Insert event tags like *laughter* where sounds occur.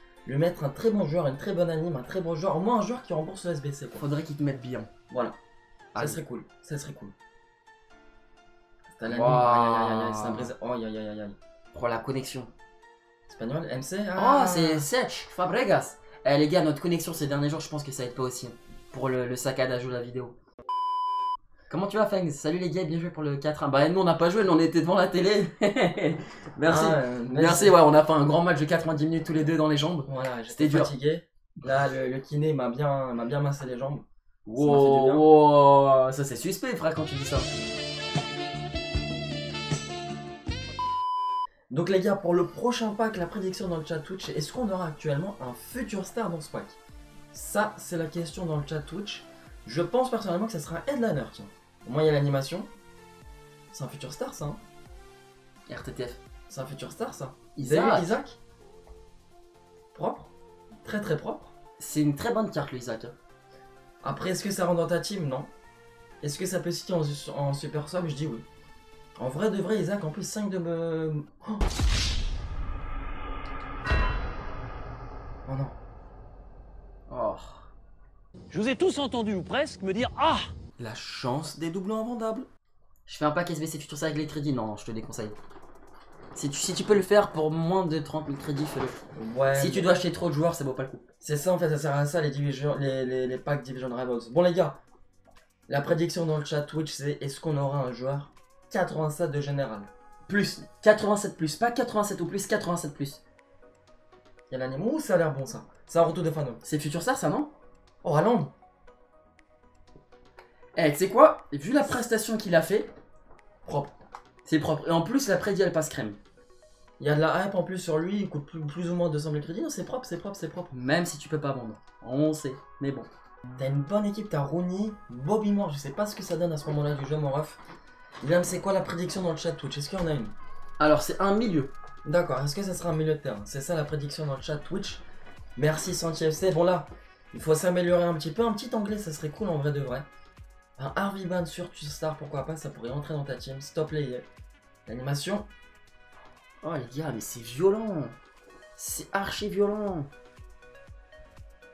lui mettre un très bon joueur, une très bonne anime, un très bon joueur, au moins un joueur qui rembourse le SBC. Quoi. Faudrait qu'il te mette bien. Voilà. Ça serait cool. Ça serait cool. L'anime. Wow. Aïe aïe aïe, c'est un brise. Oh aïe aïe aïe aïe. Oh la connexion. Espagnol, MC ah. Oh, c'est Sech, Fabregas. Eh les gars, notre connexion ces derniers jours, je pense que ça aide pas aussi pour le, saccadage de la vidéo. Comment tu vas, Fangs? Salut les gars, bien joué pour le 4-1. Bah, nous on n'a pas joué, nous on était devant la télé. *laughs* merci. Ah, merci, ouais, on a fait un grand match de 90 minutes tous les deux dans les jambes. Voilà, j'étais fatigué. Là, le, kiné m'a bien, bien massé les jambes. Wow, ça, ça c'est suspect, frère, quand tu dis ça. Donc les gars, pour le prochain pack, la prédiction dans le chat Twitch, est-ce qu'on aura actuellement un futur star dans ce pack? Ça, c'est la question dans le chat Twitch. Je pense personnellement que ça sera un headliner, tiens. Au moins, il y a l'animation. C'est un futur star, ça. Hein RTTF. C'est un futur star, ça. Isaac. Isaac Propre. Très très propre. C'est une très bonne carte, le Isaac. Après, est-ce que ça rentre dans ta team? Non. Est-ce que ça peut citer en, en super sub Je dis oui. En vrai de vrai, Isaac, en plus 5 de me... Oh, oh non. Oh. Je vous ai tous entendu, ou presque, me dire Ah La chance des doublons invendables. Je fais un pack SBC Future ça avec les crédits Non, je te déconseille. Si tu, si tu peux le faire pour moins de 30 000 crédits, fais-le. Ouais. Si tu dois acheter trop de joueurs, ça vaut pas le coup. C'est ça en fait, ça sert à ça les, division, les, les, les packs Division Rivals. Bon les gars, la prédiction dans le chat Twitch c'est est-ce qu'on aura un joueur? 87 de général. Plus. 87 plus. Pas 87 ou plus, 87 plus. Il y a l'anime. Ouh, ça a l'air bon ça. C'est un retour de Fano. C'est Future Star ça, non? Oh, Haaland Eh, tu sais quoi? Vu la prestation qu'il a fait, propre. C'est propre. Et en plus, la prédit, elle passe crème. Il y a de la hype en plus sur lui, il coûte plus, ou moins 200 000 crédits. C'est propre, c'est propre, c'est propre. Même si tu peux pas vendre. On sait, mais bon. T'as une bonne équipe, t'as Rooney, Bobby Moore, je sais pas ce que ça donne à ce moment-là du jeu, mon ref. Liam, c'est quoi la prédiction dans le chat Twitch? Est-ce qu'il y en a une? Alors, c'est un milieu. D'accord, est-ce que ça sera un milieu de terrain? C'est ça la prédiction dans le chat Twitch. Merci Santi FC. Bon là, il faut s'améliorer un petit peu. Un petit anglais, ça serait cool en vrai de vrai. Un Harvey Ban sur Star, pourquoi pas, ça pourrait entrer dans ta team. Stop les L'animation. Oh les gars, mais c'est violent. C'est archi violent.